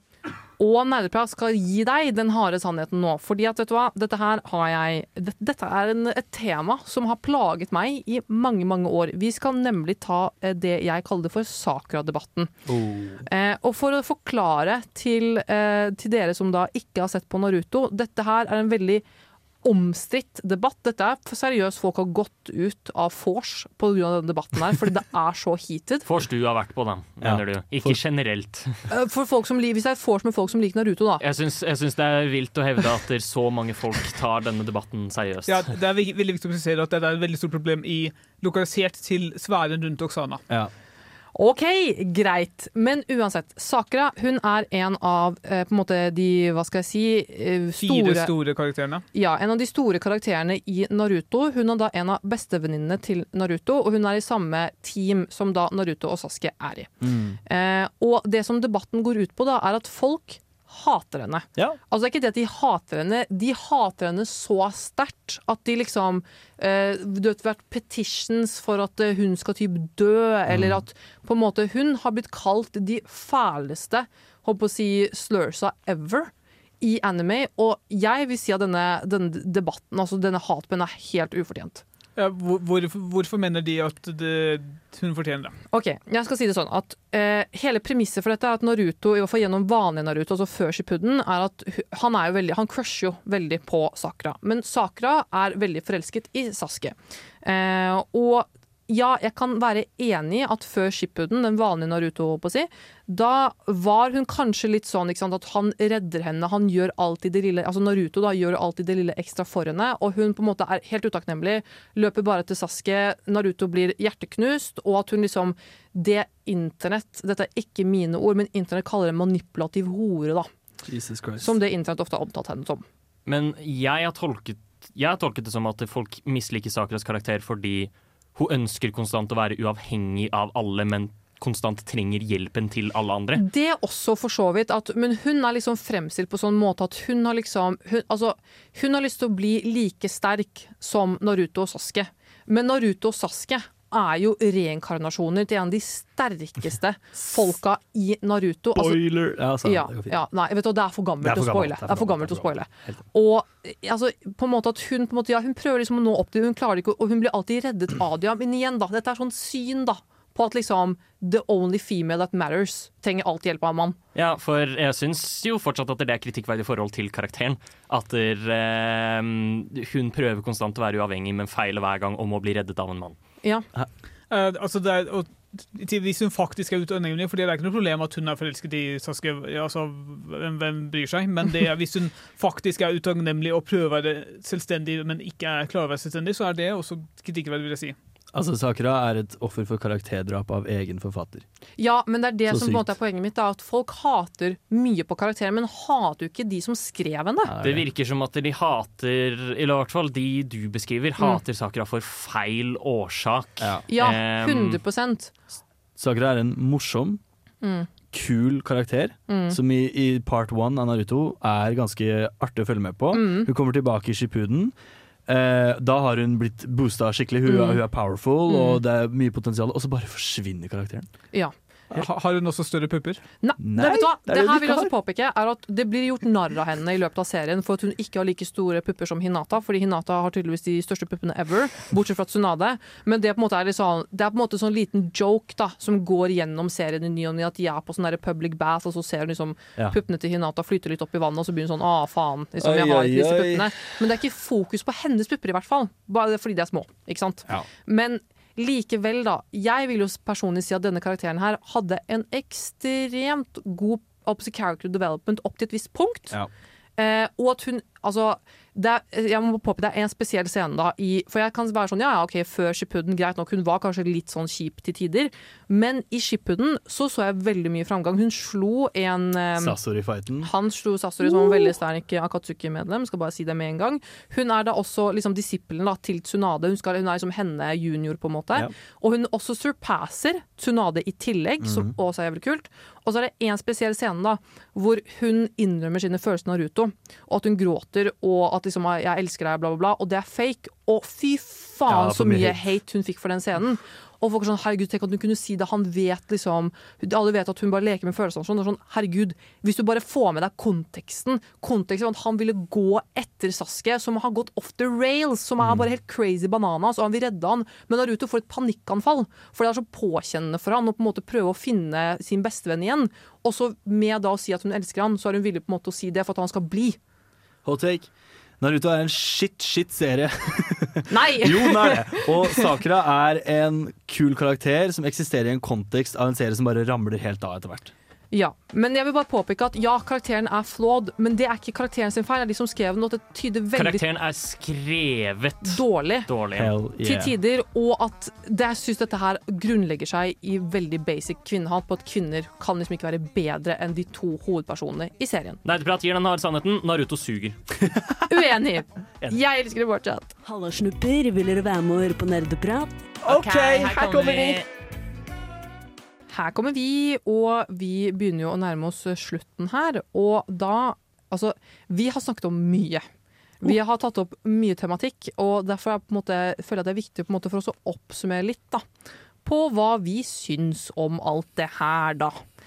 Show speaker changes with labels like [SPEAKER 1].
[SPEAKER 1] Og Nerdeprat skal gi deg den harde sannheten nå. Fordi at, vet du hva, dette her har jeg det- Dette er en, et tema som har plaget meg i mange, mange år. Vi skal nemlig ta eh, det jeg kaller for Sakra-debatten. Eh, og for å forklare til, eh, til dere som da ikke har sett på Naruto, dette her er en veldig omstridt debatt. Dette er for seriøst folk har gått ut av vors pga. denne debatten her, fordi det er så heated.
[SPEAKER 2] Fors du har vært på den,
[SPEAKER 3] Ja.
[SPEAKER 2] mener du? Ikke generelt.
[SPEAKER 1] Eh, For folk som, hvis det er vors med folk som liker Naruto, da.
[SPEAKER 2] Jeg syns, jeg syns det er vilt å hevde at så mange folk tar denne debatten seriøst.
[SPEAKER 4] Ja, det er veldig viktig å presisere at det er et veldig stort problem i, lokalisert til sfæren rundt Oksana.
[SPEAKER 3] Ja.
[SPEAKER 1] OK, greit. Men uansett. Sakra hun er en av eh, på en måte de, hva skal jeg si, store
[SPEAKER 4] Fire
[SPEAKER 1] store
[SPEAKER 4] store karakterene.
[SPEAKER 1] Ja, en av de store karakterene i Naruto. Hun er da en av bestevenninnene til Naruto, og hun er i samme team som da Naruto og Sasuke er i.
[SPEAKER 3] Mm.
[SPEAKER 1] Eh, og det som debatten går ut på, da, er at folk hater henne.
[SPEAKER 3] Ja.
[SPEAKER 1] Altså det er ikke det at de hater henne, de hater henne så sterkt at de liksom eh, Du vet, vært petitions for at eh, hun skal typ dø, eller at på en måte hun har blitt kalt de fæleste, holdt på å si, slursa ever. I anime, og jeg vil si at denne, denne debatten, altså denne hatpen, er helt ufortjent.
[SPEAKER 4] Ja, hvor, hvorfor, mener de at det, hun fortjener det?
[SPEAKER 1] Ok, jeg skal si det sånn at uh, Hele premisset for dette er at Naruto, i hvert fall gjennom vanlig Naruto, altså før Shippuden, er at han er jo veldig Han crusher jo veldig på Sakura. Men Sakura er veldig forelsket i Sasuke. Uh, og ja, jeg kan være enig i at før Shippuden, den vanlige Naruto, på å si, da var hun kanskje litt sånn ikke sant, at han redder henne. Han gjør alltid det lille altså Naruto da gjør alltid det lille ekstra for henne, og hun på en måte er helt utakknemlig. Løper bare til Sasuke. Naruto blir hjerteknust, og at hun liksom Det internett Dette er ikke mine ord, men internett kaller det manipulativ hore, da.
[SPEAKER 3] Jesus
[SPEAKER 1] Som det internett ofte har omtalt henne som.
[SPEAKER 2] Men jeg har tolket, jeg har tolket det som at folk misliker Sakuras karakter fordi hun ønsker konstant å være uavhengig av alle, men konstant trenger hjelpen til alle andre.
[SPEAKER 1] Det er også for så vidt at Men hun er liksom fremstilt på sånn måte at hun har liksom hun, Altså, hun har lyst til å bli like sterk som Naruto og Sasuke. Men Naruto og Sasuke er jo reinkarnasjoner til en av de sterkeste folka i Naruto. Altså,
[SPEAKER 3] Spoiler! Ja, altså,
[SPEAKER 1] ja,
[SPEAKER 3] det går
[SPEAKER 1] ja, nei, vet du, det er for gammelt å spoile. Det er for gammelt å spoile. Og altså, på en måte at hun, på en måte, ja, hun prøver liksom å nå opp til Hun klarer ikke, og hun blir alltid reddet av det. Men igjen, da. Dette er sånn syn, da. På at liksom the only female that matters trenger alltid hjelp av en mann.
[SPEAKER 2] Ja, for jeg syns jo fortsatt at det er kritikkverdig i forhold til karakteren. At der, eh, hun prøver konstant å være uavhengig, men feiler hver gang om å bli reddet av en mann.
[SPEAKER 1] Ja.
[SPEAKER 4] Uh, altså det er, og til hvis hun faktisk er utakknemlig, for det er ikke noe problem at hun er forelsket i Saske, altså hvem, hvem bryr seg, men er hvis hun faktisk er utakknemlig og prøver å være selvstendig, men ikke er klar over å være selvstendig, så er det også kritikkverdig, vil jeg si.
[SPEAKER 3] Altså, Sakra er et offer for karakterdrap av egen forfatter.
[SPEAKER 1] Ja, men det er det
[SPEAKER 3] Så
[SPEAKER 1] som på en måte er poenget mitt. Da, at folk hater mye på karakteren, men hater jo ikke de som skrev henne.
[SPEAKER 2] Det virker som at de hater, eller i hvert fall de du beskriver, hater Sakra for feil årsak.
[SPEAKER 1] Ja,
[SPEAKER 2] ja
[SPEAKER 1] 100
[SPEAKER 3] Sakra er en morsom,
[SPEAKER 1] Mm.
[SPEAKER 3] kul karakter,
[SPEAKER 1] Mm.
[SPEAKER 3] som i, i part one av Naruto er ganske artig å følge med på.
[SPEAKER 1] Mm.
[SPEAKER 3] Hun kommer tilbake i Shippuden. Eh, da har hun blitt boosta skikkelig. Hun,
[SPEAKER 1] Mm.
[SPEAKER 3] hun er powerful,
[SPEAKER 1] Mm.
[SPEAKER 3] og det er mye potensial. Og så bare forsvinner karakteren.
[SPEAKER 1] Ja.
[SPEAKER 4] Ha- Har hun også større pupper?
[SPEAKER 1] Nei,
[SPEAKER 3] Nei,
[SPEAKER 1] det, vet du hva?
[SPEAKER 3] det
[SPEAKER 1] det her vil jeg også påpeke er at Det blir gjort narr av henne i løpet av serien for at hun ikke har like store pupper som Hinata. Fordi Hinata har tydeligvis de største puppene ever, bortsett fra Tsunade. Men det er på en måte, er litt sånn, det er på en måte sånn liten joke da som går gjennom serien i ny og ny, At de er på sånn public bath, og så ser hun liksom
[SPEAKER 3] Ja.
[SPEAKER 1] puppene til Hinata flyte litt opp i vannet, og så begynner hun sånn ah, faen. Liksom, jeg har ikke disse puppene. Men det er ikke fokus på hennes pupper, i hvert fall. Bare fordi de er små. Ikke sant?
[SPEAKER 3] Ja.
[SPEAKER 1] Men likevel, da. Jeg vil jo personlig si at denne karakteren her hadde en ekstremt god character development opp til et visst punkt.
[SPEAKER 3] Ja.
[SPEAKER 1] Eh, og at hun Altså, det er, jeg må påpeke det er en spesiell scene da i For jeg kan være sånn, ja ja, ok, før Shippuden, greit nok, hun var kanskje litt sånn kjip til tider. Men i Shippuden så så jeg veldig mye framgang. Hun slo en eh,
[SPEAKER 3] Sasori-fighten.
[SPEAKER 1] han slo Sasori som en veldig sterk Akatsuki-medlem, skal bare si det med en gang. Hun er da også liksom disippelen da, til Tsunade. Hun, skal, hun er liksom henne junior, på en måte.
[SPEAKER 3] Ja.
[SPEAKER 1] Og hun også surpasser Tsunade i tillegg, som
[SPEAKER 3] Mhm.
[SPEAKER 1] også er jævlig kult. Og så er det én spesiell scene da, hvor hun innrømmer sine følelser til Naruto. Og at hun gråter, og at liksom 'jeg elsker deg', bla, bla, bla. Og det er fake. Og fy faen
[SPEAKER 3] Ja,
[SPEAKER 1] så
[SPEAKER 3] mye hate.
[SPEAKER 1] hun fikk for den scenen. Og folk er sånn, herregud, tenk at hun kunne si det. Han vet liksom Alle vet at hun bare leker med følelsene. Sånn. Sånn, herregud, Hvis du bare får med deg konteksten Konteksten at han ville gå etter Saske som har gått off the rails, som er bare helt crazy bananas, og han vil redde han. Men Naruto får et panikkanfall, for det er så påkjennende for han å på en måte prøve å finne sin bestevenn igjen. Og så med da å si at hun elsker han, så er hun villig på en måte å si det for at han skal bli.
[SPEAKER 3] Hot take. Naruto er en shit, shit serie.
[SPEAKER 1] Nei!
[SPEAKER 3] jo, den er det. Og Sakura er en kul karakter som eksisterer i en kontekst av en serie som bare ramler helt av etter hvert.
[SPEAKER 1] Ja, men jeg vil bare påpeke at ja, karakteren er flawed, men det er ikke karakteren sin feil. Det er de som skrev den, og det tyder veldig
[SPEAKER 2] Karakteren er skrevet
[SPEAKER 1] dårlig.
[SPEAKER 2] dårlig.
[SPEAKER 1] til tider, og at det, jeg synes dette her grunnlegger seg i veldig basic kvinnehat på at kvinner kan liksom ikke være bedre enn de to hovedpersonene i serien.
[SPEAKER 2] Nerdeprat gir den harde sannheten. Naruto suger.
[SPEAKER 1] Uenig! Jeg elsker det fortsatt.
[SPEAKER 5] Halla, snupper. Vil dere være med og høre på nerdeprat?
[SPEAKER 1] Ok, her kommer vi. Her kommer vi, og vi begynner jo å nærme oss slutten her. Og da Altså, vi har snakket om mye. Vi har tatt opp mye tematikk, og derfor er jeg på en måte, føler jeg det er viktig på en måte for oss å oppsummere litt da, på hva vi syns om alt det her, da.